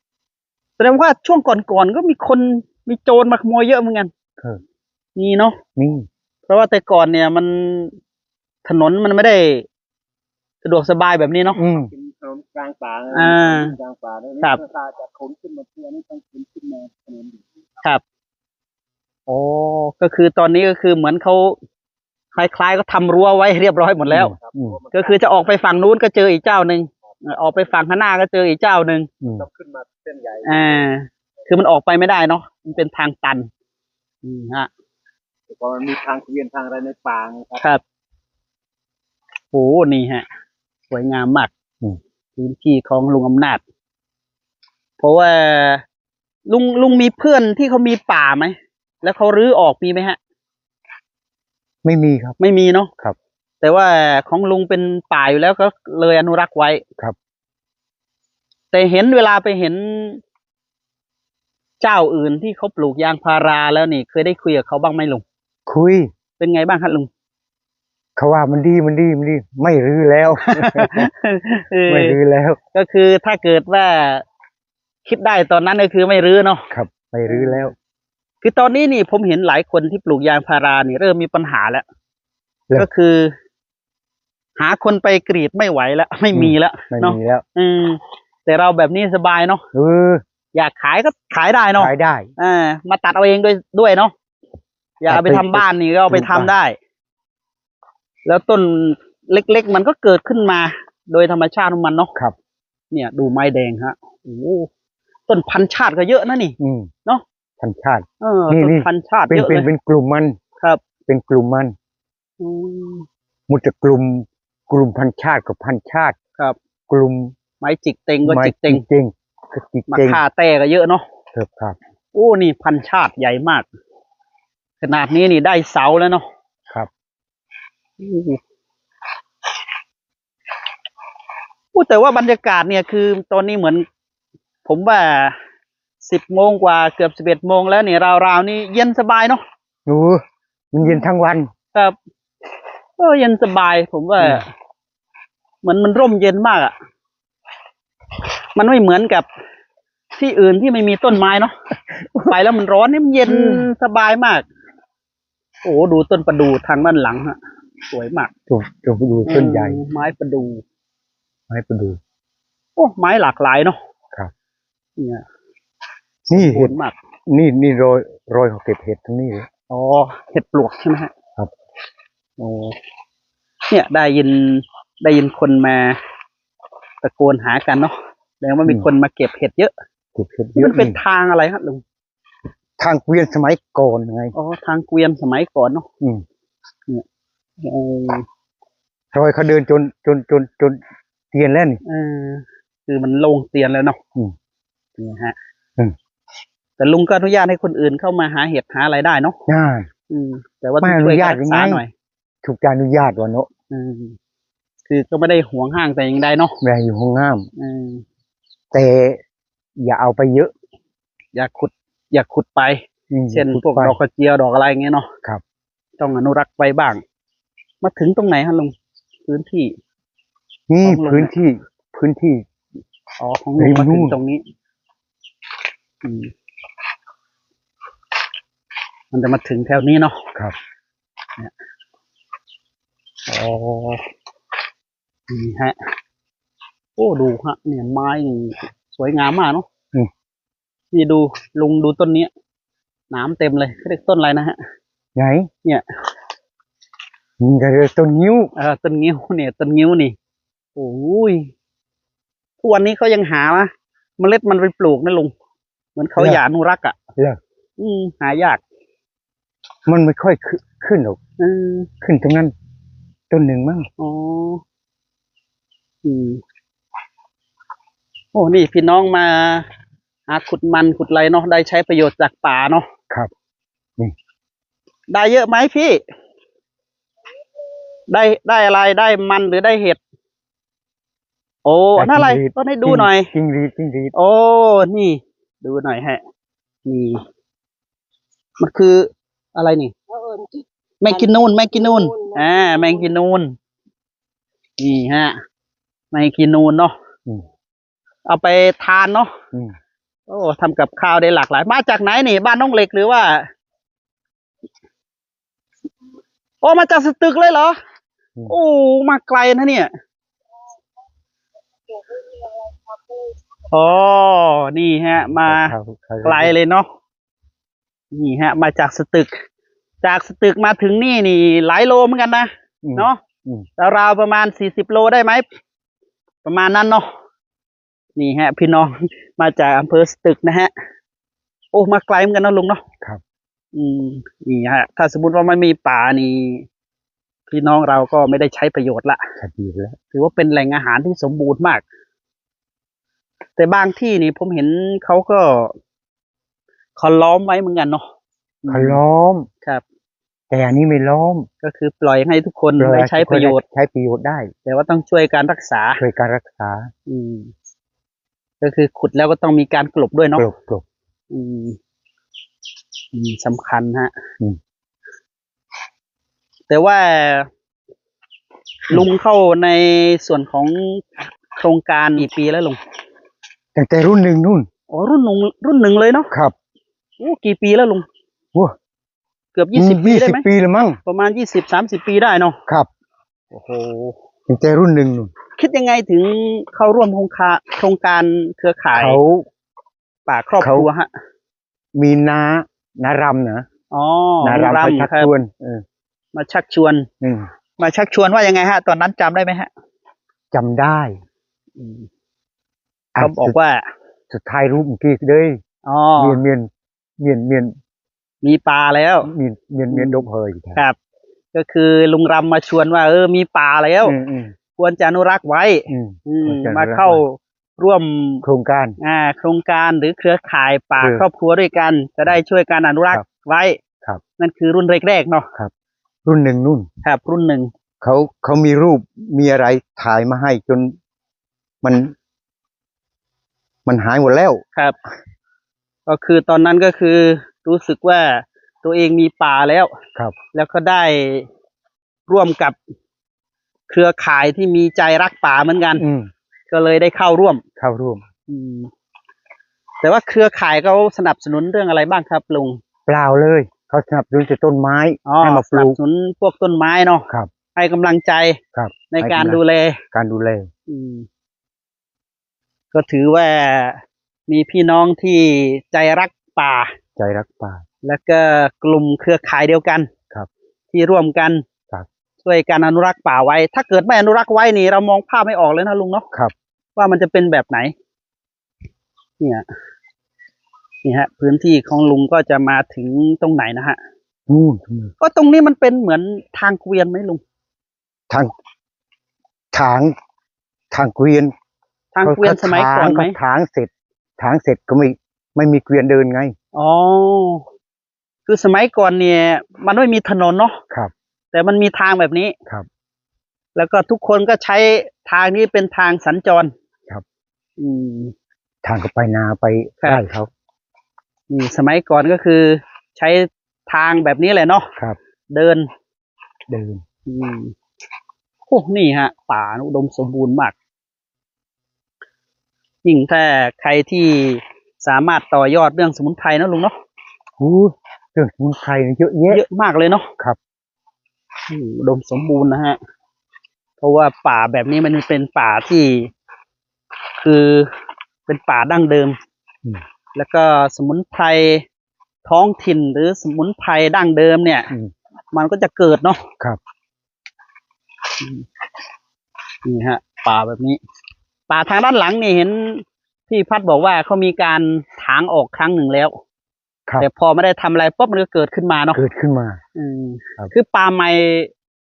แสดงว่าช่วงก่อนๆก็มีคนมีโจรมาขโมยเยอะเหมือนกันเออมีเนาะนี่เพราะว่าแต่ก่อนเนี่ยมันถนนมันไม่ได้ สะดวกสบายแบบนี้เนาะ อืมเป็นถนนกลางป่าไงอ่ากลางป่าแล้วนี่ครับตาจะขนขึ้นมาเพื่อนี่ต้องขนขึ้นมาถนนอยู่ครับโอ้ก็คือตอนนี้ก็คือเหมือนเขาคล้ายๆก็ทำรั้วไว้เรียบร้อยหมดแล้ว ครับอืม เพราะมันก็คือจะออกไปฝั่งนู้นก็เจออีกเจ้าหนึ่งเอ่อออกไปฝั่งข้างหน้าก็เจออีกเจ้าหนึ่งอืม ต้องขึ้นมาเส้นใหญ่อ่าคือมันออกไปไม่ได้เนาะมันเป็นทางตัน อืมฮะ เพราะมันมีทางเกวียนทางอะไรในป่าไงครับ ครับโอ้นี่ฮะ สวยงามมากอืมพื้นที่ของลุงอำนาจ เพราะว่าลุงลุงมีเพื่อนที่เขามีป่าไหม แล้วเขารื้อออกมีไหมฮะ ไม่มีครับ ไม่มีเนาะครับ แต่ว่าของลุงเป็นป่าอยู่แล้วก็เลยอนุรักษ์ไว้ครับ แต่เห็นเวลาไปเห็น เจ้าอื่นที่เขาปลูกยางพาราแล้วนี่ เคยได้คุยกับเขาบ้างไหมลุงคุย เป็นไงบ้างครับลุง เขาว่ามันดีมันดีมันดี ไม่รื้อแล้วเออไม่รื้อแล้ว ก็คือถ้าเกิดว่าคิดได้ตอนนั้นก็คือไม่รื้อเนาะครับ ไม่รื้อแล้ว คือตอนนี้นี่ผมเห็นหลายคนที่ปลูกยางพารานี่เริ่มมีปัญหาแล้วแล้วก็คือ หาคนไปกรีดไม่ไหวแล้ว ไม่มีแล้วไม่เนาะมีแล้ว อืม แต่เราแบบนี้สบายเนาะเอออยากขายก็ขายได้เนาะขายได้อ่ามาตัดเอาเองด้วยด้วยเนาะอยากเอาไปทำบ้านนี่ก็เอาไปทำได้ แล้วต้นเล็กๆ มันก็เกิดขึ้นมา โดยธรรมชาติของมันเนาะครับ เนี่ยดูไม้แดงฮะโอ้โหต้นพันธุ์ชาติก็เยอะนะนี่อืมเนอะพันชาติเออนี่ต้นนี่พันธุ์ชาติเป็นเยอะเป็นเลยเป็นกลุ่มมันครับ เป็นกลุ่มมันอืม มุดจะกลุ่มกลุ่มพันชาติกับพันชาติครับ กลุ่มไม้จิกเต็งก็ไม้จิกเต็งจริงๆก็จิกมาเจงค่าแต่ก็เยอะเนาะครับครับ โอ้นี่พันธุ์ชาติใหญ่มาก ขนาดนี้นี่ได้เสาแล้วเนาะ ครับโอ้โหโอ้แต่ว่าบรรยากาศเนี่ยคือตอนนี้เหมือน ผมว่าสิบโมงกว่าเกือบสิบเอ็ดโมงแล้วเนี่ยราวๆนี่เย็นสบายเนาะหนูมันเย็นทั้งวันครับเออเย็นสบาย ผมว่าอืมเหมือนมันร่มเย็นมากอะ่ะ มันไม่เหมือนกับที่อื่นที่ไม่มีต้นไม้เนาะไปแล้วมันร้อนนี่มันเย็นสบายมาก โอ้โหดูต้นประดู่ทางด้านหลังฮะ สวยมากจงจงไปดูต้นใหญ่ อืมไม้ประดู่ไม้ประดู โอ้ไม้หลากหลายเนาะครับ เนี่ยนี่สเห็วดยมาก นี่นี่รอยรอยเขาเก็บเห็ดตรงนี้เลย อ๋อเห็ดปลวกใช่ไหมฮะครับ โอ้เนี่ยได้ยินได้ยินคนมาตะโกนหากันเนาะแสดงว่ามีคนมาเก็บเห็ดเยอะ เก็บเห็ดเยนี่อะมันเป็นนี่ทางอะไรครับลุง ทางเกวียนสมัยก่อนไง อ๋อทางเกวียนสมัยก่อนเนาะอืมโอ้ รอยเขาเดินจนจนจนจนเตียนแล้วนี่เออคือมันโล่งเตียนแล้วเนาะอืมนี่ฮะอืมแต่ลุงก็อนุญาตให้คนอื่นเข้ามาหาเห็ดหาอะไรได้เนาะน่าอืมแต่ว่าไม่ต้องช่วยอนุญาตรักษายังไงหน่อย ถูกการอนุญาตวะเนาะอืมคือก็ไม่ได้หวงห้างแต่อยังใดเนาะแรงอยู่ห้องน้อืมำแต่อย่าเอาไปเยอะ อย่าขุด อย่าขุดไปอืมเช่นพูดพวกไปดอกกระเจียวดอกอะไรอย่างเงี้ยเนาะครับ ต้องอนุรักษ์ไว้บ้าง มาถึงตรงไหนฮะลุงพื้นที่นี่ของลงพื้นที่พื้นที่ อ๋อของลุงริมมาถึนู่งนตรงนี้อืมมันจะมาถึงแถวนี้เนาะครับอ๋อนี่ฮะ โอ้ดูฮะ เนี่ยไม้นี่สวยงามมากเนาะอืม นี่ดูลุงดูต้นเนี้ยหน้ำเต็มเลยเขาเรียกต้นอะไรนะฮะ ไหนเนี่ย นี่ก็เลยต้นนิ้วเออต้นงิ้วเนี่ยต้นงิ้วนี่โอ้ยทุกวันนี้เขายังหาเมล็ดมันไปปลูกนะลุงเหมือนเขาอยากอนุรักษ์อะเหรออืมหายาก มันไม่ค่อยขึ้นขึ้นหรอกอืมขึ้นตรงนั้นต้นหนึ่งมั้งอ๋ออืมโอ้นี่พี่น้องมาหาขุดมันขุดไรเนาะได้ใช้ประโยชน์จากป่าเนาะครับได้เยอะไหมพี่ ได้ได้อะไรได้มันหรือได้เห็ด โอ้อันนั่นอะไรต้นให้ดูหน่อยจิ้งหรีดจิ้งหรีดโอ้นี่ ดูหน่อยฮะ นี่ มันคืออะไรนี่แมงกินนูนแมงกินนูนอ่าแมงกินนูนนี่ฮะแมงกินนูนเนาะอืมเอาไปทานเนาะอืมโอ้ทำกับข้าวได้หลากหลาย มาจากไหนนี่ บ้านน้องเหล็กหรือว่า โอ้ มาจากสตึกเลยเหรอ โอ้มาไกลนะเนี่ยอ๋อนี่ฮะ มาครับครับไกลเลยเนาะนี่ฮะ มาจากสตึก จากสตึกมาถึงนี่นี่ หลายโลเหมือนกันนะอืมเนาะอืมราวๆประมาณสี่สิบโลได้ไหมประมาณนั้นเนาะนี่ฮะ พี่น้องมาจากอำเภอสตึกนะฮะ โอ้มาไกลเหมือนกันนะลุงเนาะครับ อืมนี่ฮะ ถ้าสมมติว่าไม่มีป่านี่ พี่น้องเราก็ไม่ได้ใช้ประโยชน์ละชัดดีแล้วถือว่าเป็นแหล่งอาหารที่สมบูรณ์มาก แต่บางที่นี่ผมเห็นเขาก็เขาล้อมไว้เหมือนกันเนาะเขาล้อมครับ แต่อันนี้ไม่ล้อมก็คือปล่อยให้ทุกคนเลยได้ใช้ประโยชน์ใช้ประโยชน์ได้ แต่ว่าต้องช่วยการรักษาช่วยการรักษา อืม ก็คือขุดแล้วก็ต้องมีการกลบด้วยกเนาะลบกลบอืมอืมสำคัญฮะอืม แต่ว่าลุงเข้าในส่วนของโครงการกี่ปีแล้วลุงตั้งแต่รุ่นหนึ่งนู่นอ๋อรุ่นหนึ่งรุ่นหนึ่งเลยเนาะครับโอ้กี่ปีแล้วลุงโอ้เกือบยี่สิบปียี่ได้สิบไหมปีแล้วมั้งประมาณยี่สิบสามสิบปีได้เนาะครับโอ้โหตั้งแต่รุ่นหนึ่งนู่นคิดยังไงถึงเข้าร่วมโครงการโครงการเครือข่ายเขาป่าครอบครัวฮะ มีน้าน้ารำนะอ๋อน้ารำเขาชักครับชวนเออ มาชักชวน อืมมาชักชวนว่ายังไงฮะ ตอนนั้นจำได้ไหมฮะจำได้เขาบอกว่าสุดท้ายรูปเมื่อกี้เลยอ๋อเมียนเมียนเมียนเมียนมีปลาแล้ว เมียนเมียนเมียนดบเฮยครับ ก็คือลุงรำมาชวนว่า เออมีป่าแล้ว อืมอืมควรจะอนุรักษ์ไว้ อืม อืมควรจะอนุรัมากษ์เข้าร่วม โครงการ อ่าโครงการหรือเครือข่ายป่าคือครอบครัวด้วยกัน จะได้ช่วยการอนุรักครัษ์บไว้ครับนั่นคือรุ่นแรกๆเนาะรุ่ นหนึ่งนู่นครับรุ่นหนึ่งเขาเขามีรูปมีอะไรถ่ายมาให้จนมัน มันหายหมดแล้วครับ ก็คือตอนนั้นก็คือรู้สึกว่าตัวเองมีป่าแล้วครับ แล้วก็ได้ร่วมกับเครือข่ายที่มีใจรักป่าเหมือนกัน อืมก็เลยได้เข้าร่วม เข้าร่วม อืม แต่ว่าเครือข่ายเขาสนับสนุนเรื่องอะไรบ้างครับลุง เปล่าเลย เขาสนับสนุนแต่ต้นไม้อ๋อให้มาปสนัลูบกสนุนพวกต้นไม้เนาะครับให้กำลังใจครับในการให้กำลังดูแล การดูแล อืม ก็ถือว่ามีพี่น้องที่ใจรักป่า ใจรักป่า แล้วก็กลุ่มเครือข่ายเดียวกันครับที่ร่วมกันครับช่วยการอนุรักษ์ป่าไว้ ถ้าเกิดไม่อนุรักษ์ไว้นี่ เรามองภาพไม่ออกเลยนะลุงเนาะครับ ว่ามันจะเป็นแบบไหน เนี่ย นี่ฮะ พื้นที่ของลุงก็จะมาถึงตรงไหนนะฮะนู่นตรงนี้ก็ตรงนี้มันเป็นเหมือนทางเกวียนไหมลุงทางถางทางเกวียน ทางเกวียนสมัยก่อนไหมเขาถางเสร็จถางเสร็จก็ไม่ไม่มีเกวียนเดินไงอ๋อคือสมัยก่อนเนี่ย มันไม่มีถนนเนาะครับ แต่มันมีทางแบบนี้ครับ แล้วก็ทุกคนก็ใช้ทางนี้เป็นทางสัญจรครับ อืมทางก็ไปนาไปครับไร่เขา นี่สมัยก่อนก็คือ ใช้ทางแบบนี้แหละเนาะครับ เดิน เดิน อืมโอ้นี่ฮะ ป่าอุดมสมบูรณ์มาก ยิ่งถ้าใครที่สามารถต่อยอดเรื่องสมุนไพรนะลุงเนาะอู้เรื่องสมุนไพรเนี่ยเยอะแยะ เยอะมากเลยเนาะครับอืมอุดมสมบูรณ์นะฮะ เพราะว่าป่าแบบนี้มันเป็นป่าที่ คือเป็นป่าดั้งเดิมอืม แล้วก็สมุนไพรท้องถิ่นหรือสมุนไพรดั้งเดิมเนี่ย อืมมันก็จะเกิดเนาะครับอืมนี่ฮะ ป่าแบบนี้ ป่าทางด้านหลังนี่เห็นพี่พัดบอกว่าเขามีการถางออกครั้งหนึ่งแล้ว ครับ แต่พอไม่ได้ทำอะไรปุ๊บมันก็เกิดขึ้นมาเนาะ เกิดขึ้นมา อืมครับคือป่าใหม่